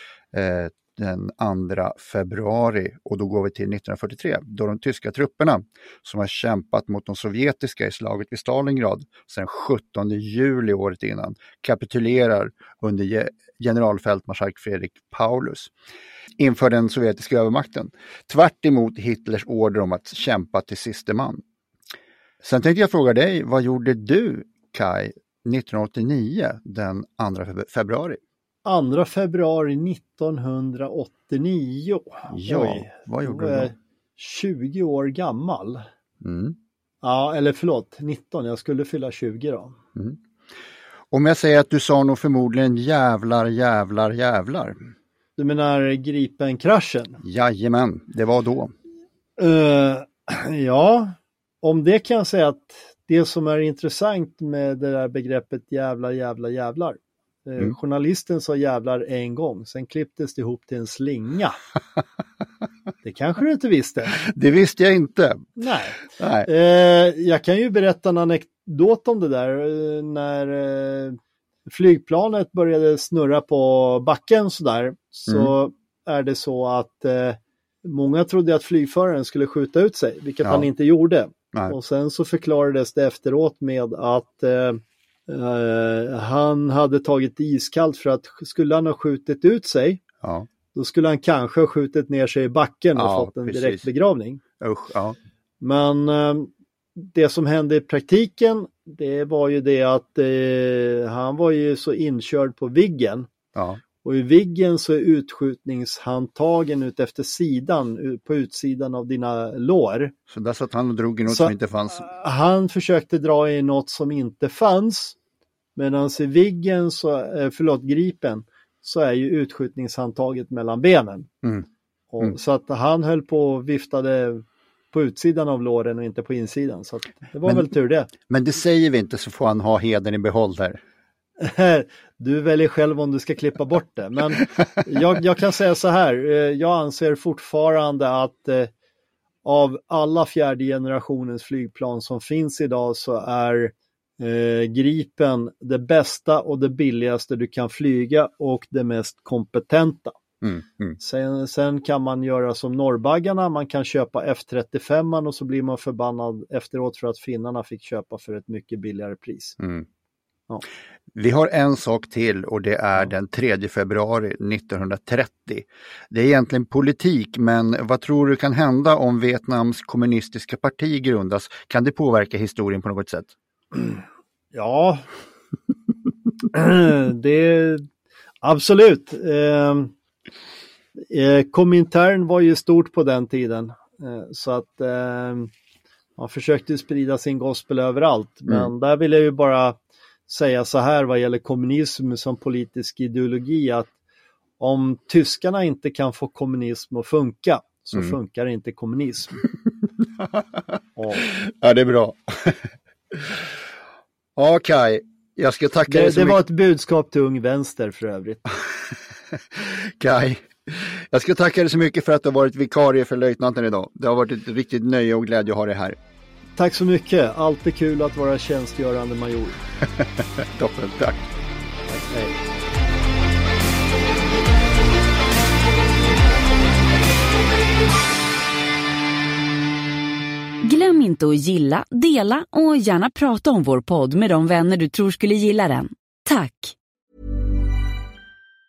eh, den 2 februari och då går vi till 1943 då de tyska trupperna som har kämpat mot de sovjetiska i slaget vid Stalingrad sedan 17 juli året innan kapitulerar under generalfältmarskalk Fredrik Paulus inför den sovjetiska övermakten. Tvärt emot Hitlers order om att kämpa till siste man. Sen tänkte jag fråga dig, vad gjorde du Kai 1989 den 2 feb- februari? 2 februari 1989. Ja, Oj, vad gjorde du då? jag 20 år gammal. Mm. Ja, eller förlåt, 19. Jag skulle fylla 20 då. Om jag säger att du sa nog förmodligen jävlar, jävlar, jävlar. Du menar Gripen-kraschen? Jajamän, det var då. Eh, ja, om det kan jag säga att det som är intressant med det där begreppet jävlar, jävlar, jävlar. eh, Mm. Journalisten sa jävlar en gång, sen klipptes det ihop till en slinga. det kanske du inte visste? Det visste jag inte. Nej. Nej. Eh, jag kan ju berätta en anekdot om det där. Eh, när eh, flygplanet började snurra på backen sådär så är det så att många trodde att flygföraren skulle skjuta ut sig, vilket Ja. han inte gjorde. Nej. Och sen så förklarades det efteråt med att han hade tagit iskallt för att skulle han ha skjutit ut sig Ja, då skulle han kanske ha skjutit ner sig i backen och Ja, fått en precis. direkt begravning. usch. Ja. Men eh, det som hände i praktiken, det var ju det att eh, han var ju så inkörd på viggen. Ja. Och i viggen så är utskjutningshandtagen ut efter sidan, på utsidan av dina lår. Så där satt han och drog i något Så- som inte fanns. Han försökte dra i något som inte fanns. Medan i viggen, så, eh, förlåt, gripen, så är ju utskjutningshandtaget mellan benen. Mm. Och, Mm. Så att han höll på och viftade på utsidan av låren och inte på insidan. Så det var Men- väl tur det. Men det säger vi inte så får han ha heden i behåll där. Du väljer själv om du ska klippa bort det. Men jag, jag kan säga så här, eh, jag anser fortfarande att eh, av alla fjärde generationens flygplan som finns idag så är eh, Gripen det bästa och det billigaste du kan flyga och det mest kompetenta. Mm. Mm. Sen, sen kan man göra som norrbaggarna, man kan köpa F35 och så blir man förbannad efteråt för att finnarna fick köpa för ett mycket billigare pris. Mm. Ja. Vi har en sak till och det är den 3 februari 1930. Det är egentligen politik, men vad tror du kan hända om Vietnams kommunistiska parti grundas? Kan det påverka historien på något sätt? Ja, det absolut. Eh, eh, Komintern var ju stort på den tiden eh, så att eh, man försökte sprida sin gospel överallt. Men Mm. där vill jag ju bara säga så här vad gäller kommunism som politisk ideologi att om tyskarna inte kan få kommunism att funka så Mm. funkar inte kommunism. Ja. Ja, det är bra. Okej, jag ska tacka dig Det, så det var mycket. ett budskap till Ung Vänster för övrigt. Kai. Jag ska tacka dig så mycket för att du har varit vikarie för löjtnanten idag. Det har varit ett riktigt nöje och glädje att ha dig här. Tack så mycket, alltid kul att vara tjänstgörande major. Toppen. Tack, Glöm inte att gilla, dela och gärna prata om vår podd med de vänner du tror skulle gilla den. Tack!